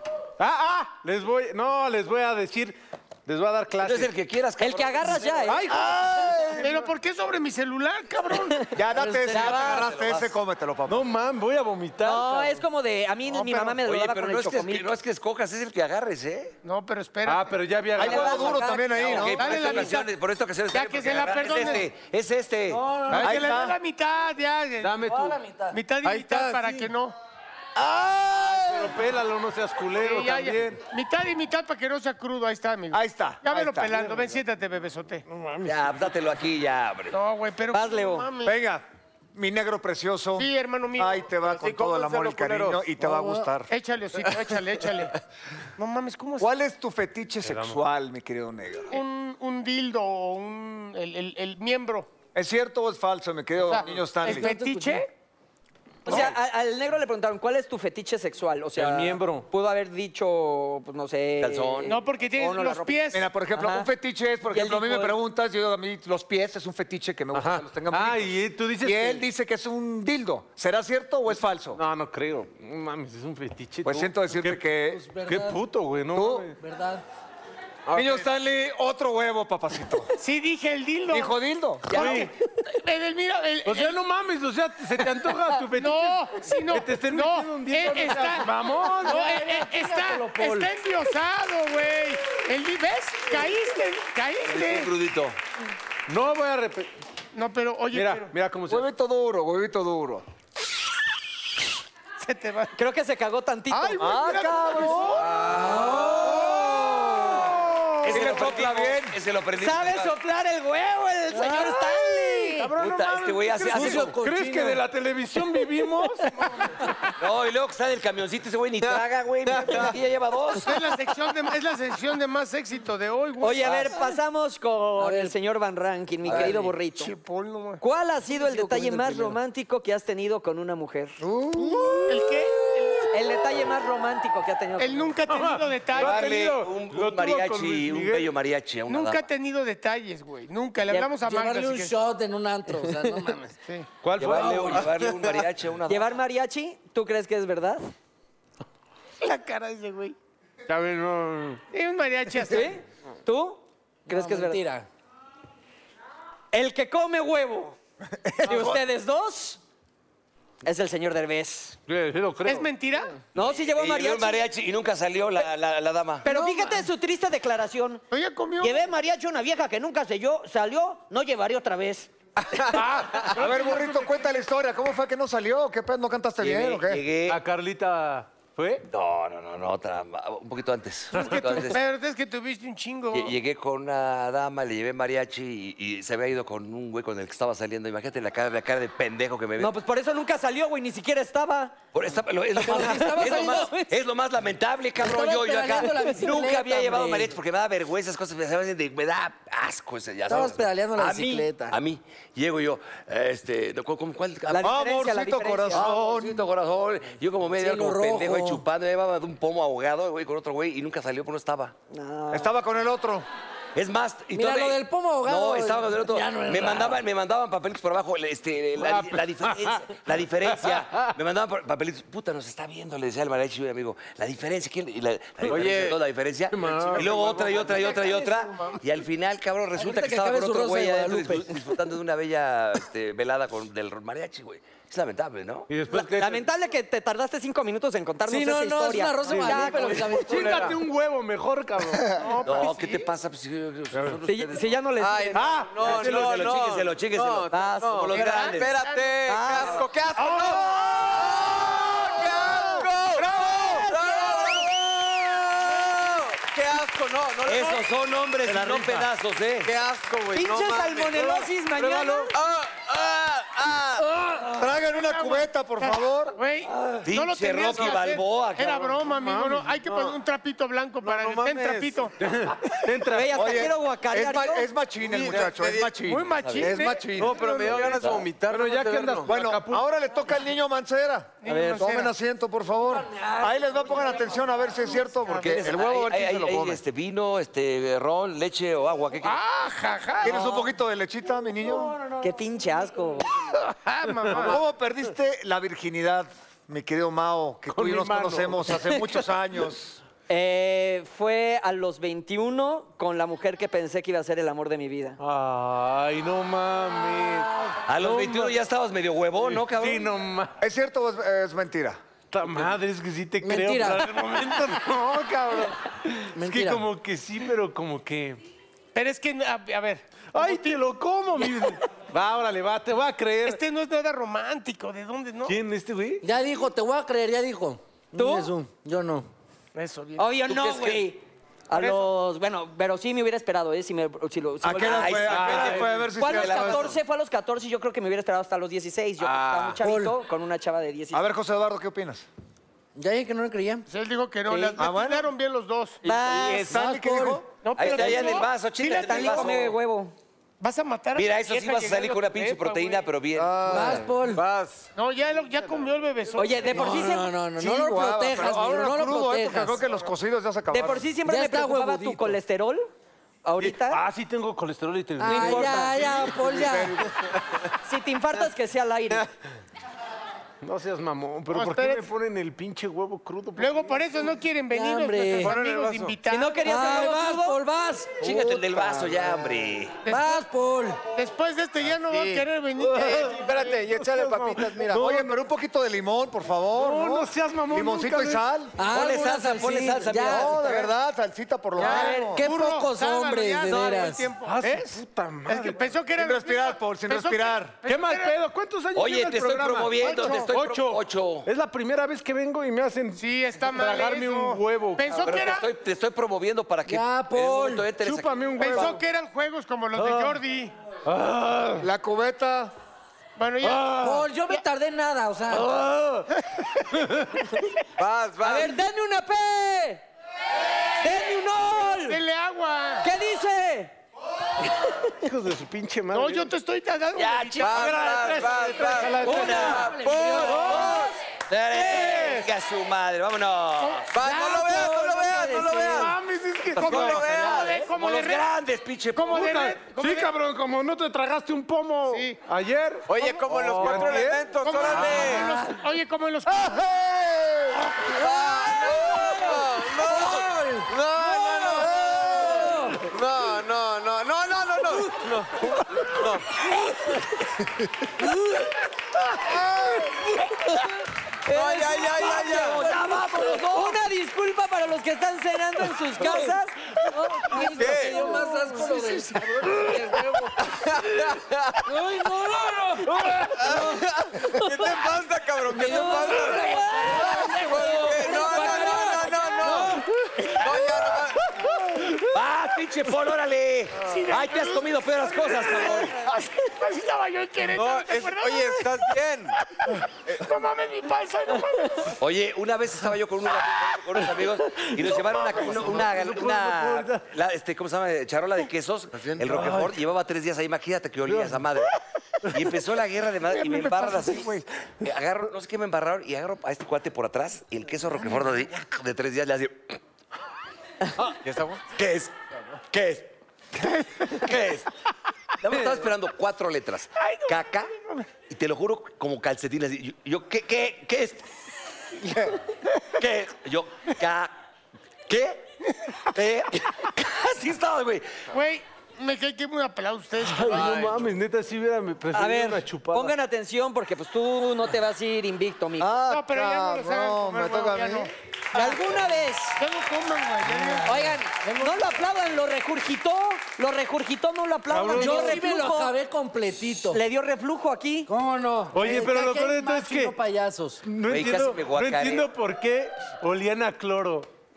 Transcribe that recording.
¡Ah, ah! Les voy... No, les voy a decir... Les voy a dar clases. Es el que quieras, El que agarras ya, ¿eh? ¡Ay, ¿Pero por qué sobre mi celular, cabrón? Ya date ese, ya ya te va, agarraste ese, cómetelo, papá. No, man, voy a vomitar. no, cabrón. es como de. A mí mi mamá me Oye, drogaba pero con no el es, que, chocomil. no es que escojas, es el que agarres, ¿eh? No, pero espera. Ah, pero ya había... Hay agarrado. huevo duro sacar. también ahí, ¿no? Ok, por Dale esta la mitad. ocasión, por esta ocasión está Ya bien, que porque se la agarrar perdone. Es este, es este. Ay, Ahí que le dé está. la mitad, ya. ya. Dame tú. Toda la mitad. Mitad y Ahí mitad está, para sí. que no. Pero pélalo, no seas culero Sí, ya, ya. también. Mitad y mitad para que no sea crudo. Ahí está, amigo. Ahí está, Ya ahí velo está. pelando. Ven, siéntate, bebesote. Ya, dátelo aquí, ya, hombre. No, güey, pero. Vas, Leo. Mami. Venga, mi negro precioso. Sí, hermano mío. Ahí te va con Sí, todo el amor y el cómprenselo, cariño culeros. y te va a gustar. Échale, osito, échale, échale. No mames, ¿cómo es? ¿Cuál es tu fetiche sexual, mi querido negro? Un, un dildo o un. El, el- el miembro. ¿Es cierto o es falso, mi querido O sea, niño ¿Es Stanley? fetiche? O sea, a- al negro le preguntaron, ¿cuál es tu fetiche sexual? O sea, El miembro. Pudo haber dicho, pues no sé. Calzón. No, porque tienes o no, la los ropa. pies. Mira, por ejemplo, Ajá. un fetiche es, por Y él ejemplo, a mí dijo me él. preguntas, yo digo, a mí los pies es un fetiche que me gusta Ajá. que los tengan Ah, bonitos. y tú dices Y él que- dice que es un dildo. ¿Será cierto o es falso? No, no creo. No mames, es un fetiche. Pues tú. siento decirte que... Pues, verdad, Qué puto, güey, no. Tú. mames. ¿Verdad? Niño Stanley, otro huevo, papacito. Sí, dije el dildo. Dijo dildo. Oye, en el, mira, el- O sea, no mames, o sea, se te antoja tu fetiche. No, sí, no. Que te estén no, metiendo un dildo, eh, no seas está, mamón. no, eh, eh, está, Imagínatelo, Paul. está endiosado, güey. El di- ¿Ves? Caíste, Qué caíste. crudito. No voy a repetir. No, pero oye, Mira, pero mira cómo se. Huevito duro, huevito duro. se te va. Creo que se cagó tantito. Ay, güey, ¡Ah, mira cómo cabrón! Ese Sí le lo sopla aprendimos, bien. Ese lo aprendimos. ¿Sabe soplar el huevo el señor Stanley? Ah, Cabrón, no Puta, mames, este güey ¿qué hace- crees? hace ¿Crees eso. ¿Crees que de la televisión vivimos? No, y luego que está en el camioncito, ese güey ni traga, güey. Aquí ya lleva dos. Es la sección de, es la sección de más éxito de hoy, güey. Oye, a ver, pasamos con el señor Van Rankin, mi querido borrito. Che, Paul, no, güey. ¿Cuál ha sido el Sigo detalle comiendo más primero. romántico que has tenido con una mujer? ¿El qué? El detalle más romántico que ha tenido. El, el nunca ha tenido detalles. Darle tenido. un, un Lo tuvo con Luis mariachi, un Miguel. bello mariachi a una Nunca ha dama. tenido detalles, güey. Nunca. Le hablamos a Magda. Llevarle un así que- shot en un antro, o sea, no mames. Sí. ¿Cuál Llevarle, un- llevarle un mariachi a una dama. ¿Llevar mariachi? ¿Tú crees que es verdad? La cara de ese güey. Ya ven, no. Es un mariachi hasta. ¿Sí? ¿Tú? ¿Crees No, que es verdad? mentira. El que come huevo. ¿Y ustedes dos? Es el señor Derbez. Yo sí lo creo. ¿Es mentira? No, sí llevó Y llevé mariachi. un mariachi y nunca salió la, la, la dama. Pero fíjate su triste declaración. Oye, comió. Llevé mariachi a una vieja que nunca se yo, salió, no llevaré otra vez. A ver, burrito, cuenta la historia. ¿Cómo fue que no salió? ¿Qué pedo? ¿No cantaste bien Llegué, o qué? llegué. ¿A Carlita fue? No, no, no, no, otra. Un poquito antes. Un Es que poquito tú, antes. pero es que tuviste un chingo. Lle- Llegué con una dama, le llevé mariachi y, y se había ido con un güey con el que estaba saliendo. Imagínate la cara, la cara de pendejo que me ve. No, pues por eso nunca salió, güey, ni siquiera estaba. Por- está- lo- es, lo más, estaba es lo más- saliendo. es lo más lamentable, cabrón. Estaba Yo, yo acá pedaleando la bicicleta, nunca había llevado hombre. mariachi porque me da vergüenza esas cosas. Me, saben de- me da asco. Ese, ya Estabas sabes. pedaleando la A mí, bicicleta. a mí. Llego yo, este, no, ¿cómo- cuál? Ah, La diferencia, la Amorcito diferencia. corazón. Amorcito corazón. Yo como medio Cielo como pendejo rojo. y chupando, llevaba de un pomo ahogado, güey, con otro güey y nunca salió, porque no estaba. Estaba con el otro. Es más, y Mira, todavía- lo del pomo ahogado, eh. No, estaba del otro. ya no es raro. Ah, me pues. mandaban, me mandaban papelitos por abajo, le- este, la, la diferencia, la diferencia. Me mandaban pa- papelitos, puta, nos está viendo, le decía al mariachi, mi amigo, la diferencia, ¿quién? Y la, la diferencia, toda la diferencia. Y luego otra y otra y otra y otra. Y al final, cabrón, Ahorita resulta que que estaba acabe con su otro Rosa de güey adentro Guadalupe. disfrut- disfrutando de una bella este, velada con, del mariachi, güey. Es lamentable, ¿no? Y después La- que. lamentable que te tardaste cinco minutos en contarnos Sí, no, esa no, es historia. una rosa de Ya, Guadalupe, lo güey. que sabes. Chíngate un huevo mejor, cabrón. No, ¿qué te pasa? Pues, si- nosotros Si, tenemos- si ya no le Ay, sirve. ah, no, Ese lo- no, se lo no. chingue, se lo chingue, se lo- Ah, no, como los espera, grandes. Espérate, qué Ah. asco, qué asco. ¡No! ¡Qué asco! ¡Bravo! ¡Bravo! ¡Qué asco! No, no le Esos son hombres y no pedazos, ¿eh? ¡Qué asco, güey! Pinche no mames. salmonelosis mañana. Pruébalo. ¡Ah! ¡Ah! Ah. en Ah, una cubeta, por favor. Güey, Ah, no lo pinche tenías Rocky que hacer. Balboa, Era cabrón. broma, amigo. No, hay que poner un trapito blanco para no que ten mames. trapito. Güey, hasta Oye, quiero guacarear es, ma- yo. es machín el muchacho, es machín. Muy machín, Es ¿eh? machín. No, pero me dio ganas de vomitar. Pero nada más ya de que andas- verlo. Bueno, Acapulco. ahora le toca al niño Mancera. Niño A ver. Mancera. Tomen asiento, por favor. Ahí les va, pongan atención a ver si es cierto, porque el huevo a ver Hay- quién se hay- lo hay, come. este vino, este ron, leche o agua. ¿Qué quieres? Ah, jaja. ¿Quieres un poquito de lechita, mi niño? Qué pinche asco. Ah, mamá. ¿Cómo perdiste la virginidad, mi querido Mao, que tú y mi yo nos mano. conocemos hace muchos años? Eh, fue a los 21 con la mujer que pensé que iba a ser el amor de mi vida. Ay, no mames. A los 21 ya estabas medio huevón, ¿no, cabrón? Sí, no mames. ¿Es cierto o es, es mentira? madre, es que sí te creo. Mentira. pero en el momento no, cabrón. Es que Mentira. como que sí, pero como que... Pero es que, a, a ver, ¡Ay, te lo como, mi... Va, órale, va, te voy a creer. este no es nada romántico. ¿De dónde no? ¿Quién, este güey? Ya dijo, te voy a creer, ya dijo. ¿Tú? Eso, yo no. Eso, bien. Obvio no, güey. A los... Bueno, pero sí me hubiera esperado, ¿eh? Si me, si lo, si ¿A qué edad volviera- fue? ¿A qué edad fue? A ver si Fue a se los aclaró eso. 14, fue a los 14 y yo creo que me hubiera esperado hasta los 16. Yo estaba muy chavito con una chava de 16. A ver, José Eduardo, ¿qué opinas? Ya dije que no le creía. O sea, él dijo que no. Le Ah, bueno. atinaron bien los dos. Vas, Stanley qué dijo? No, Ahí está, le ya en el atinó. vaso, Sí, chica, le está en el atinó. vaso. come huevo. Vas a matar a Mira, mi eso sí vieja vas a salir llegando con una a pinche prepa, proteína, güey. pero bien. Ah, Vas, Paul. Vas. No, ya, lo- ya comió el bebesote. Oye, de por No, sí no, siempre... no, no, no, Chihuahua, lo protejas, amigo, pero ahora no lo crudo, ¿eh? Porque protejas. creo que los cocidos ya se acabaron. De por sí siempre Ya me está preocupaba tu huevudito. colesterol. Ahorita, Ah, sí tengo colesterol y te... Ay, ya, Ah, ya, Paul, ya. si te infartas, que sea al aire. No seas mamón, pero No, ¿por qué me espérate. ponen el pinche huevo crudo? Luego por eso no quieren venir Ya, hombre. nuestros Ponle el amigos vaso. invitados. Si no querías Ah, Ay, algo vas, crudo, Paul, vas. Chíngate el del vaso ya, hombre. Vas, Paul. Después de este ya no va a querer venir. Eh, Espérate, y échale papitas, mira. Oye, pero un poquito de limón, por favor. No, no seas mamón, Limoncito nunca y me- sal. Ah, Ponle alguna salsa, ponle salsita, salsa, ya. No, Oh, de verdad, salsita por lo menos. Qué Burro, pocos sálvalo, hombres, ya, de no, veras. el tiempo. Ah, su ¿Ves? puta madre. Es que pensó que era... Sin respirar, Paul, sin pensó que- respirar. ¿Qué pensó mal que era- pedo? ¿Cuántos años Oye, lleva el te estoy programa? promoviendo, te Ocho. estoy pro- Ocho. ocho. Es la primera vez que vengo y me hacen Sí, está mal tragarme eso. un huevo. Pensó Pero que te era... estoy, te estoy promoviendo para que Ya, en un Ah, Paul. momento entres aquí. Chúpame un huevo. Ah, Pensó que eran juegos como los de Jordi. La cubeta. Bueno, ya. Paul, yo me tardé en nada, o sea. ah, Vas, vas. A ver, denme una P. Denme un ol. Denle agua. ¿Qué dice? Hijos de su pinche madre. No, yo te estoy dando... Ya, una- chica. Vas, vas, vas, vas. Una, dos, tres. Que a su madre, vámonos. Vas, no lo veas, no lo veas, no lo veas. mames, es que... Como No, de- no, como de- Como como de los re- grandes, pinche. como de puta. re- como Sí, de- cabrón, como no te tragaste un pomo Sí. ayer. Oye, como en los cuatro ¿antier? elementos, como- órale. como en los- Oye, como en los... No, no, no, no, no, no, no. Ay, ay, ay, ay, ay. Una disculpa para los que están cenando en sus casas. Oh, ¿Qué? Yo más asco lo de- Ay, no, no, no. ¿Qué te pasa, cabrón? ¿Qué te pasa? ¿Qué? No, no, no, no, no, no. No, ya no. va. ¡Ah, pinche Paul, órale! ¡Ay, te has comido peores cosas, cabrón! Así así estaba yo en No, Querétaro, ¿te es- acuerdas? oye, ¿estás bien? No mames, mi panza, no mames. Oye, una vez estaba yo con, unos- con unos amigos y nos llevaron una, una, una- una- la- este, ¿cómo se llama? Charola de quesos, el Roquefort, llevaba tres días ahí, imagínate que olía esa madre. Y empezó la guerra de madre y me embarran así, güey. Eh, Agarro, no sé qué me embarraron y agarro a este cuate por atrás y el queso Roquefort así, de tres días le hace... ¿Ya está bueno? ¿Qué es? ¿Qué es? ¿Qué es? Ya me estaba esperando cuatro letras. Caca. Y te lo juro, como calcetines. Yo, yo, ¿qué, qué, qué es? ¿Qué? Yo, ca, ¿qué? ¿Qué? Así estaba, güey. Güey, me cae que me aplaudan ustedes. Ay, no mames, neta, sí hubiera me A preferido ver, una chupada. pongan atención porque pues tú no te vas a ir invicto, mijo. Ah, No, pero ya no los hagan cabrón, comer me toca huevo, a ya mí. no. Y alguna vez, Ya no coman, güey. ya no. oigan, no lo aplaudan, lo regurgitó, lo regurgitó, no lo aplaudan. Yo dio sí me lo reflujo. acabé completito. Le dio reflujo aquí. ¿Cómo no? Oye, pero lo que peor hay de todo es más y que- no payasos. No Güey, casi entiendo, me no guacareo. entiendo por qué olían a cloro.